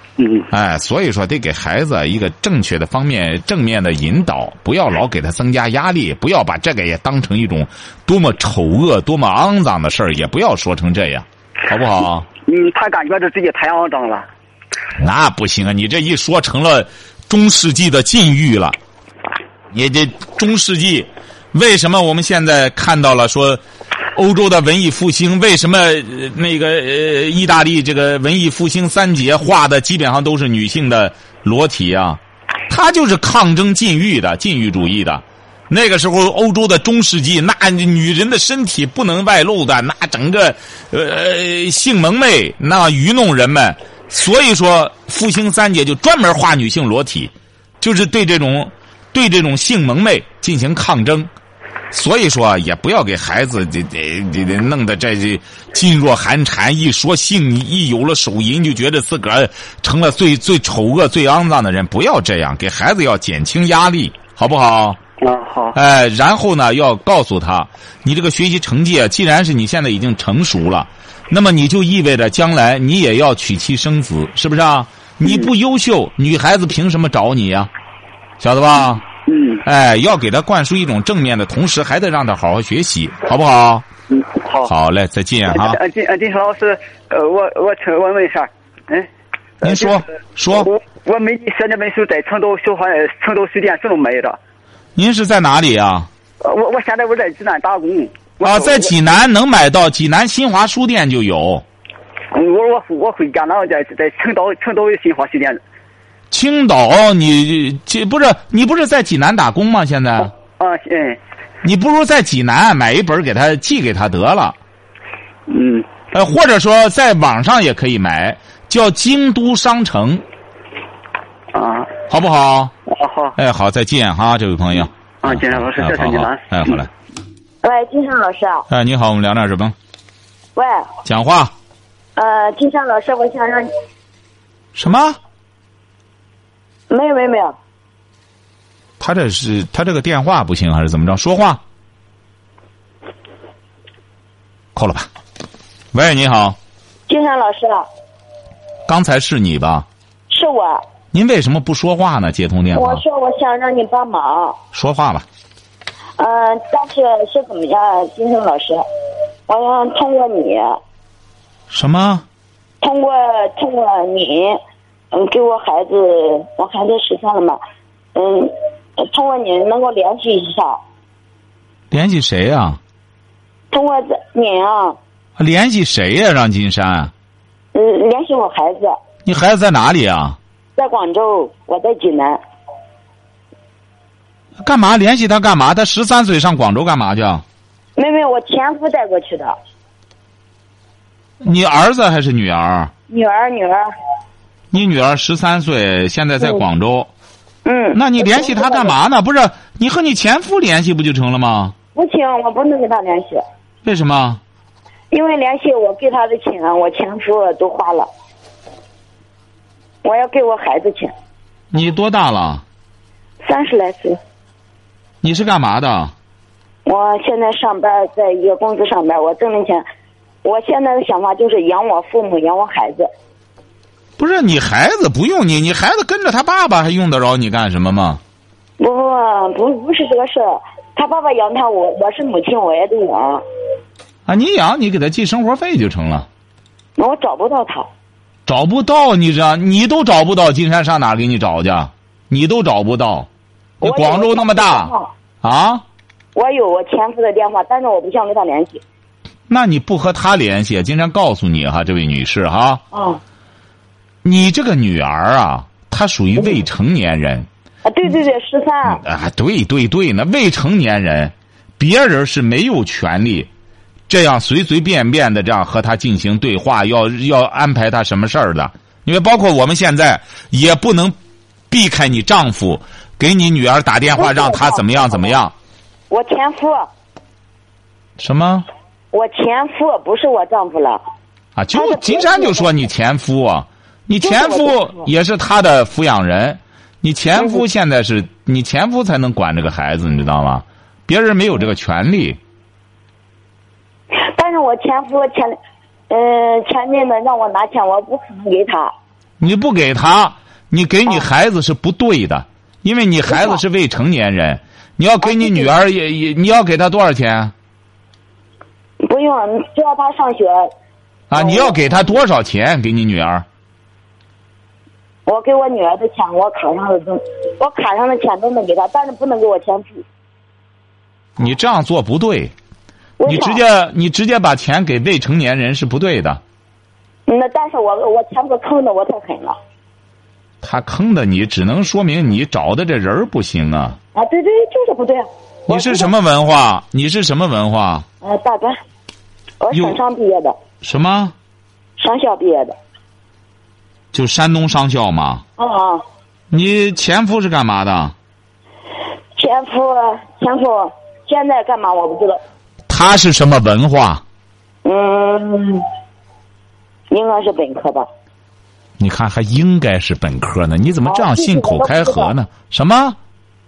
嗯哎，所以说得给孩子一个正确的方面、正面的引导，不要老给他增加压力，不要把这个也当成一种多么丑恶、多么肮脏的事儿，也不要说成这样，好不好？嗯，他感觉着自己太肮脏了。那不行啊！你这一说成了中世纪的禁欲了。你这中世纪，为什么我们现在看到了说欧洲的文艺复兴？为什么呃那个呃意大利这个文艺复兴三杰画的基本上都是女性的裸体啊？他就是抗争禁欲的禁欲主义的。那个时候欧洲的中世纪，那女人的身体不能外露的，那整个呃性蒙昧，那愚弄人们。所以说，复兴三姐就专门画女性裸体，就是对这种对这种性蒙昧进行抗争。所以说，也不要给孩子这这这这弄得这这噤若寒蝉。一说性，一有了手淫，就觉得自个儿成了最最丑恶、最肮脏的人。不要这样，给孩子要减轻压力，好不好？啊，好，哎，然后呢，要告诉他，你这个学习成绩啊，既然是你现在已经成熟了，那么你就意味着将来你也要娶妻生子，是不是啊？你不优秀，女孩子凭什么找你呀、晓得吧？嗯哎，要给他灌输一种正面的同时，还得让他好好学习，好不好？嗯，好。好嘞，再见啊 哈。呃，金呃金石老师，呃，我我请我问一下，嗯，呃您说就是说，我我美女写那本书在成都小环呃成都书店正买的，您是在哪里啊？呃我我现在我在济南打工。我啊，在我济南能买到，济南新华书店就有，我我我回家了，在在青岛青岛新华书店。青岛哦你这不是你不是在济南打工吗？现在？啊，嗯你不如在济南买一本给他寄给他得了，嗯呃，或者说在网上也可以买，叫京都商城，啊好不好？啊好哎，好，再见哈，这位朋友。啊，金山老师，哎谢谢好你好们。哎，好嘞。喂，金山老师啊，哎，你好，我们聊点什么？喂，讲话呃，金山老师，我想让你，什么？没有没有没有，他这是他这个电话不行还是怎么着？说话，扣了吧。喂，你好，金山老师啊，刚才是你吧？是我，您为什么不说话呢？接通电话我，说我想让你帮忙，说话吧。嗯、但是是怎么样啊，金山老师，我想通过你，什么？通过通过你，嗯，给我孩子，我孩子十三了嘛，嗯，通过你能够联系一下，联系谁呀、通过这你啊，联系谁呀、让金山，啊嗯，联系我孩子，你孩子在哪里啊？在广州，我在济南，干嘛联系他干嘛？他十三岁上广州干嘛去啊？没有没有，我前夫带过去的，你儿子还是女儿？女儿女儿。你女儿十三岁，现在在广州，嗯，那你联系他干？嘛呢？不是你和你前夫联系不就成了吗？不行，我不能跟他联系，为什么？因为联系我给他的钱，我前夫都花了，我要给我孩子钱，你多大了？三十来岁，你是干嘛的？我现在上班，在一个公司上班，我挣的钱，我现在的想法就是养我父母，养我孩子。不是你孩子不用你，你孩子跟着他爸爸还用得着你干什么吗？不不不，不是这个事儿，他爸爸养他，我我是母亲，我也得养，啊，你养你给他寄生活费就成了，那我找不到他，找不到你这你都找不到，金山上哪儿给你找去？你都找不到，你我广州那么大。啊，我有我前夫的电话，但是我不想跟他联系。那你不和他联系，经常告诉你哈，这位女士哈，啊、你这个女儿啊，她属于未成年人啊，对对对，十三，啊，对对对，那未成年人，别人是没有权利这样随随便便的这样和她进行对话，要要安排她什么事儿的，因为包括我们现在也不能避开你丈夫给你女儿打电话，让她怎么样怎么样，我前夫，什么我前夫不是我丈夫了，啊，就金山就说你前夫啊，你前就是我的夫也是他的抚养人，你前夫现在是你前夫才能管这个孩子，你知道吗？别人没有这个权利。但是我前夫前，嗯、前面的让我拿钱，我不可能给他。你不给他，你给你哦孩子是不对的，因为你孩子是未成年人，你要给你女儿也也你要给她多少钱不用，只要他上学，啊？你要给她多少钱给你女儿？我给我女儿的钱，我卡上的都，我卡上的钱都能给他，但是不能给我前夫。你这样做不对，为你啥直接你直接把钱给未成年人是不对的。嗯那，但是我我前夫坑的我太狠了他坑的你，只能说明你找的这人儿不行啊。啊！对对，就是不对，你是什么文化？你是什么文化？呃，大专，我是哟省上毕业的，什么？上校毕业的。就山东商校吗？啊、嗯，你前夫是干嘛的？前夫，前夫现在干嘛我不知道。他是什么文化？嗯，应该是本科吧。你看，还应该是本科呢，你怎么这样哦这信口开河呢？什么？